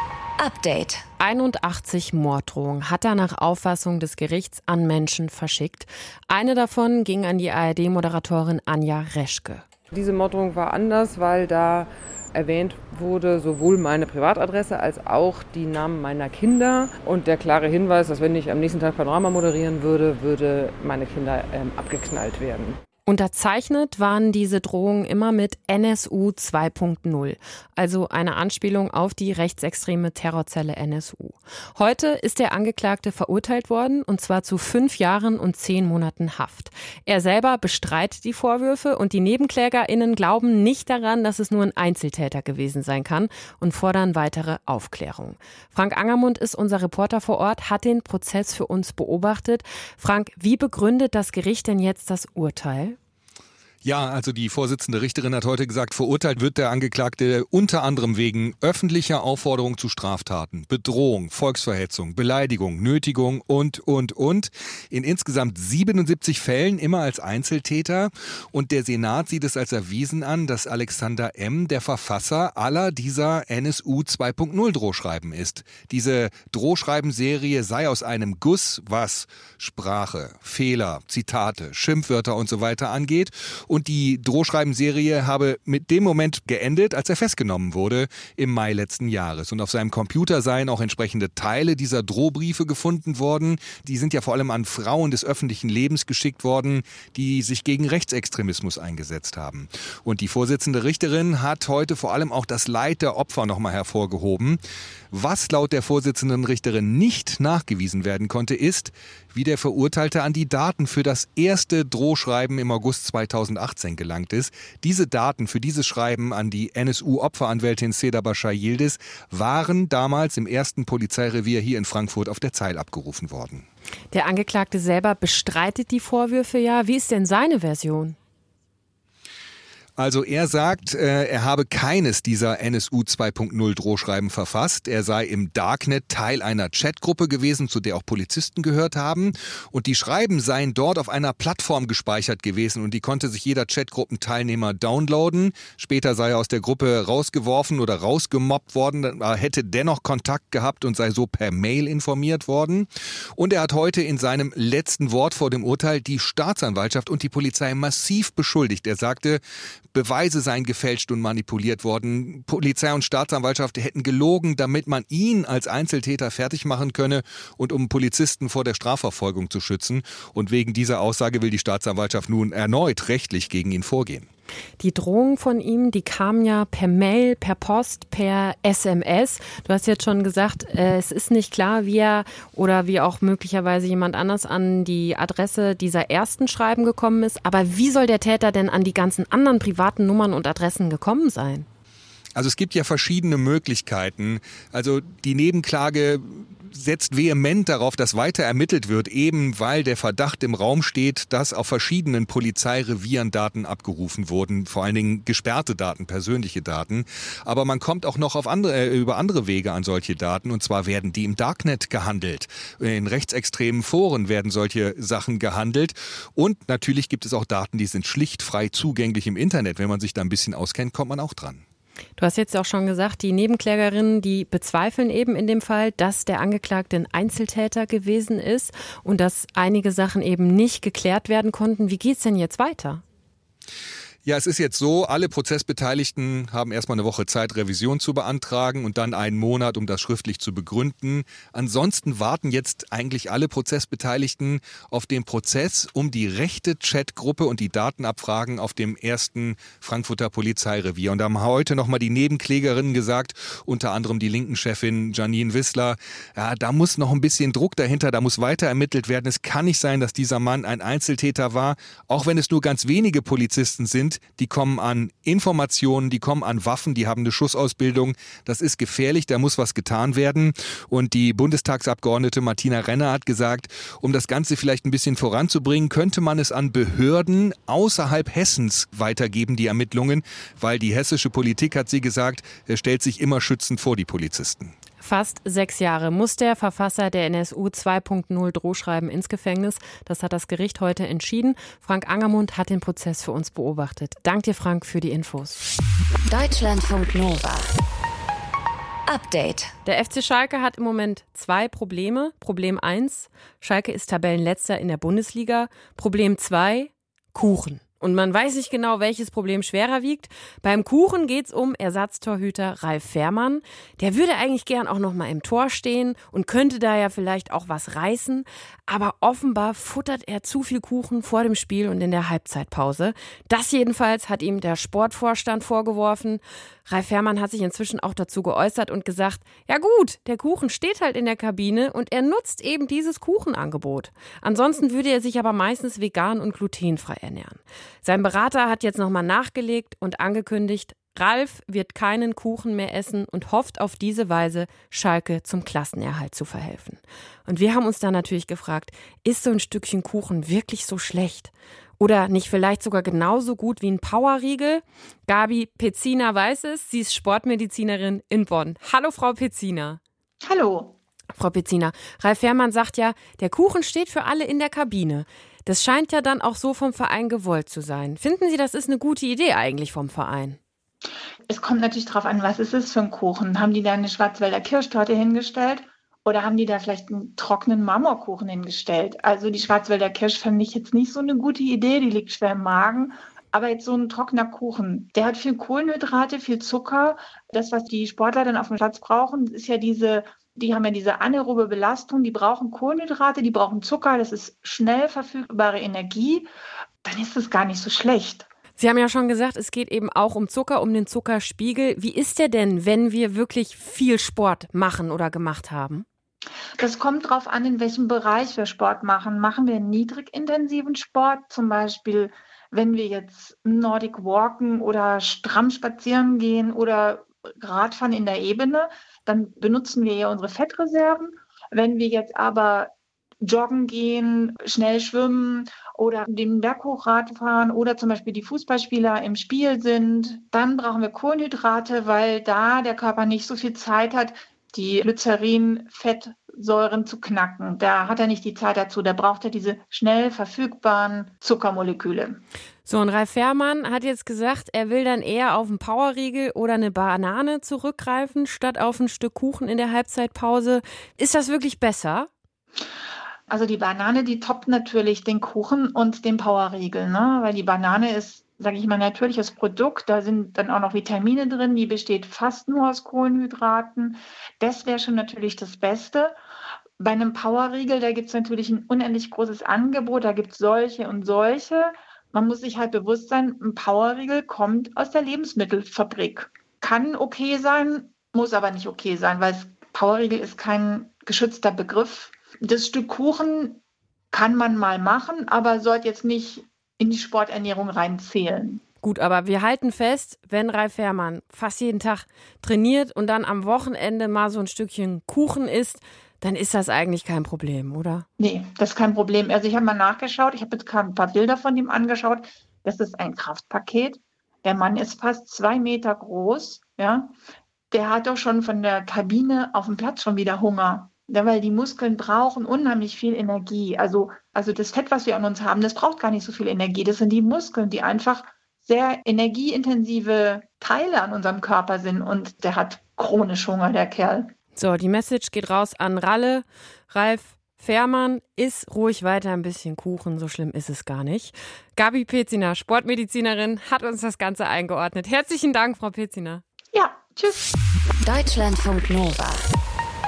Update. 81 Morddrohungen hat er nach Auffassung des Gerichts an Menschen verschickt. Eine davon ging an die ARD-Moderatorin Anja Reschke. Diese Morddrohung war anders, weil da erwähnt wurde sowohl meine Privatadresse als auch die Namen meiner Kinder und der klare Hinweis, dass wenn ich am nächsten Tag Panorama moderieren würde, würde meine Kinder ähm, abgeknallt werden. Unterzeichnet waren diese Drohungen immer mit NSU 2.0, also eine Anspielung auf die rechtsextreme Terrorzelle NSU. Heute ist der Angeklagte verurteilt worden, und zwar zu fünf Jahren und zehn Monaten Haft. Er selber bestreitet die Vorwürfe und die NebenklägerInnen glauben nicht daran, dass es nur ein Einzeltäter gewesen sein kann und fordern weitere Aufklärung. Frank Angermund ist unser Reporter vor Ort, hat den Prozess für uns beobachtet. Frank, wie begründet das Gericht denn jetzt das Urteil? Ja, also die Vorsitzende Richterin hat heute gesagt, verurteilt wird der Angeklagte unter anderem wegen öffentlicher Aufforderung zu Straftaten, Bedrohung, Volksverhetzung, Beleidigung, Nötigung und, und, und. In insgesamt 77 Fällen immer als Einzeltäter. Und der Senat sieht es als erwiesen an, dass Alexander M. der Verfasser aller dieser NSU 2.0 Drohschreiben ist. Diese Drohschreibenserie sei aus einem Guss, was Sprache, Fehler, Zitate, Schimpfwörter und so weiter angeht und die Drohschreibenserie habe mit dem Moment geendet, als er festgenommen wurde im Mai letzten Jahres. Und auf seinem Computer seien auch entsprechende Teile dieser Drohbriefe gefunden worden. Die sind ja vor allem an Frauen des öffentlichen Lebens geschickt worden, die sich gegen Rechtsextremismus eingesetzt haben. Und die Vorsitzende Richterin hat heute vor allem auch das Leid der Opfer nochmal hervorgehoben. Was laut der Vorsitzenden Richterin nicht nachgewiesen werden konnte, ist, wie der Verurteilte an die Daten für das erste Drohschreiben im August 2018 gelangt ist. Diese Daten für dieses Schreiben an die NSU-Opferanwältin Seda Bashar Yildiz waren damals im ersten Polizeirevier hier in Frankfurt auf der Zeil abgerufen worden. Der Angeklagte selber bestreitet die Vorwürfe ja. Wie ist denn seine Version? Also er sagt, äh, er habe keines dieser NSU 2.0 Drohschreiben verfasst. Er sei im Darknet Teil einer Chatgruppe gewesen, zu der auch Polizisten gehört haben. Und die Schreiben seien dort auf einer Plattform gespeichert gewesen und die konnte sich jeder Chatgruppenteilnehmer downloaden. Später sei er aus der Gruppe rausgeworfen oder rausgemobbt worden, er hätte dennoch Kontakt gehabt und sei so per Mail informiert worden. Und er hat heute in seinem letzten Wort vor dem Urteil die Staatsanwaltschaft und die Polizei massiv beschuldigt. Er sagte, Beweise seien gefälscht und manipuliert worden. Polizei und Staatsanwaltschaft hätten gelogen, damit man ihn als Einzeltäter fertig machen könne und um Polizisten vor der Strafverfolgung zu schützen. Und wegen dieser Aussage will die Staatsanwaltschaft nun erneut rechtlich gegen ihn vorgehen. Die Drohungen von ihm, die kamen ja per Mail, per Post, per SMS. Du hast jetzt schon gesagt, äh, es ist nicht klar, wie er oder wie auch möglicherweise jemand anders an die Adresse dieser ersten Schreiben gekommen ist. Aber wie soll der Täter denn an die ganzen anderen privaten Nummern und Adressen gekommen sein? Also es gibt ja verschiedene Möglichkeiten. Also die Nebenklage setzt vehement darauf, dass weiter ermittelt wird, eben weil der Verdacht im Raum steht, dass auf verschiedenen Polizeirevieren Daten abgerufen wurden, vor allen Dingen gesperrte Daten, persönliche Daten. Aber man kommt auch noch auf andere, äh, über andere Wege an solche Daten, und zwar werden die im Darknet gehandelt. In rechtsextremen Foren werden solche Sachen gehandelt. Und natürlich gibt es auch Daten, die sind schlicht frei zugänglich im Internet. Wenn man sich da ein bisschen auskennt, kommt man auch dran. Du hast jetzt auch schon gesagt, die Nebenklägerinnen, die bezweifeln eben in dem Fall, dass der Angeklagte ein Einzeltäter gewesen ist und dass einige Sachen eben nicht geklärt werden konnten. Wie geht es denn jetzt weiter? Ja, es ist jetzt so, alle Prozessbeteiligten haben erstmal eine Woche Zeit, Revision zu beantragen und dann einen Monat, um das schriftlich zu begründen. Ansonsten warten jetzt eigentlich alle Prozessbeteiligten auf den Prozess um die rechte Chatgruppe und die Datenabfragen auf dem ersten Frankfurter Polizeirevier. Und da haben heute nochmal die Nebenklägerinnen gesagt, unter anderem die linken Chefin Janine Wissler, ja, da muss noch ein bisschen Druck dahinter, da muss weiter ermittelt werden. Es kann nicht sein, dass dieser Mann ein Einzeltäter war, auch wenn es nur ganz wenige Polizisten sind die kommen an Informationen, die kommen an Waffen, die haben eine Schussausbildung. Das ist gefährlich, da muss was getan werden. Und die Bundestagsabgeordnete Martina Renner hat gesagt, um das Ganze vielleicht ein bisschen voranzubringen, könnte man es an Behörden außerhalb Hessens weitergeben, die Ermittlungen, weil die hessische Politik, hat sie gesagt, stellt sich immer schützend vor die Polizisten. Fast sechs Jahre muss der Verfasser der NSU 2.0 Drohschreiben ins Gefängnis. Das hat das Gericht heute entschieden. Frank Angermund hat den Prozess für uns beobachtet. Dank dir, Frank, für die Infos. Deutschlandfunk Nova. Update. Der FC Schalke hat im Moment zwei Probleme. Problem 1, Schalke ist Tabellenletzter in der Bundesliga. Problem 2, Kuchen. Und man weiß nicht genau, welches Problem schwerer wiegt. Beim Kuchen geht es um Ersatztorhüter Ralf Fährmann. Der würde eigentlich gern auch noch mal im Tor stehen und könnte da ja vielleicht auch was reißen. Aber offenbar futtert er zu viel Kuchen vor dem Spiel und in der Halbzeitpause. Das jedenfalls hat ihm der Sportvorstand vorgeworfen. Ralf Fährmann hat sich inzwischen auch dazu geäußert und gesagt, ja gut, der Kuchen steht halt in der Kabine und er nutzt eben dieses Kuchenangebot. Ansonsten würde er sich aber meistens vegan und glutenfrei ernähren. Sein Berater hat jetzt nochmal nachgelegt und angekündigt, Ralf wird keinen Kuchen mehr essen und hofft auf diese Weise, Schalke zum Klassenerhalt zu verhelfen. Und wir haben uns dann natürlich gefragt, ist so ein Stückchen Kuchen wirklich so schlecht? Oder nicht vielleicht sogar genauso gut wie ein Powerriegel? Gabi Pezzina weiß es, sie ist Sportmedizinerin in Bonn. Hallo, Frau Pezzina. Hallo. Frau Pezzina, Ralf Fährmann sagt ja, der Kuchen steht für alle in der Kabine. Das scheint ja dann auch so vom Verein gewollt zu sein. Finden Sie, das ist eine gute Idee eigentlich vom Verein? Es kommt natürlich darauf an, was ist es für ein Kuchen? Haben die da eine Schwarzwälder Kirschtorte hingestellt oder haben die da vielleicht einen trockenen Marmorkuchen hingestellt? Also die Schwarzwälder Kirsch fand ich jetzt nicht so eine gute Idee, die liegt schwer im Magen. Aber jetzt so ein trockener Kuchen, der hat viel Kohlenhydrate, viel Zucker. Das, was die Sportler dann auf dem Platz brauchen, ist ja diese, die haben ja diese anaerobe Belastung, die brauchen Kohlenhydrate, die brauchen Zucker, das ist schnell verfügbare Energie. Dann ist es gar nicht so schlecht. Sie haben ja schon gesagt, es geht eben auch um Zucker, um den Zuckerspiegel. Wie ist der denn, wenn wir wirklich viel Sport machen oder gemacht haben? Das kommt darauf an, in welchem Bereich wir Sport machen. Machen wir niedrigintensiven Sport, zum Beispiel wenn wir jetzt Nordic Walken oder stramm spazieren gehen oder Radfahren in der Ebene, dann benutzen wir ja unsere Fettreserven. Wenn wir jetzt aber joggen gehen, schnell schwimmen oder den Berg hochrad fahren oder zum Beispiel die Fußballspieler im Spiel sind, dann brauchen wir Kohlenhydrate, weil da der Körper nicht so viel Zeit hat, die Glycerin-Fettsäuren zu knacken. Da hat er nicht die Zeit dazu. Da braucht er diese schnell verfügbaren Zuckermoleküle. So, und Ralf Fährmann hat jetzt gesagt, er will dann eher auf einen Powerriegel oder eine Banane zurückgreifen, statt auf ein Stück Kuchen in der Halbzeitpause. Ist das wirklich besser? Also die Banane, die toppt natürlich den Kuchen und den Powerriegel, ne? weil die Banane ist sage ich mal, natürliches Produkt. Da sind dann auch noch Vitamine drin, die besteht fast nur aus Kohlenhydraten. Das wäre schon natürlich das Beste. Bei einem Powerriegel, da gibt es natürlich ein unendlich großes Angebot, da gibt es solche und solche. Man muss sich halt bewusst sein, ein Powerriegel kommt aus der Lebensmittelfabrik. Kann okay sein, muss aber nicht okay sein, weil Powerriegel ist kein geschützter Begriff. Das Stück Kuchen kann man mal machen, aber sollte jetzt nicht in die Sporternährung reinzählen. Gut, aber wir halten fest, wenn Ralf Fährmann fast jeden Tag trainiert und dann am Wochenende mal so ein Stückchen Kuchen isst, dann ist das eigentlich kein Problem, oder? Nee, das ist kein Problem. Also ich habe mal nachgeschaut, ich habe jetzt ein paar Bilder von ihm angeschaut. Das ist ein Kraftpaket. Der Mann ist fast zwei Meter groß, ja. Der hat doch schon von der Kabine auf dem Platz schon wieder Hunger. Ja, weil die Muskeln brauchen unheimlich viel Energie. Also, also das Fett, was wir an uns haben, das braucht gar nicht so viel Energie. Das sind die Muskeln, die einfach sehr energieintensive Teile an unserem Körper sind. Und der hat chronisch Hunger, der Kerl. So, die Message geht raus an Ralle. Ralf Fährmann, iss ruhig weiter ein bisschen Kuchen, so schlimm ist es gar nicht. Gabi Pezina, Sportmedizinerin, hat uns das Ganze eingeordnet. Herzlichen Dank, Frau Pezina. Ja, tschüss. Deutschlandfunk Nova.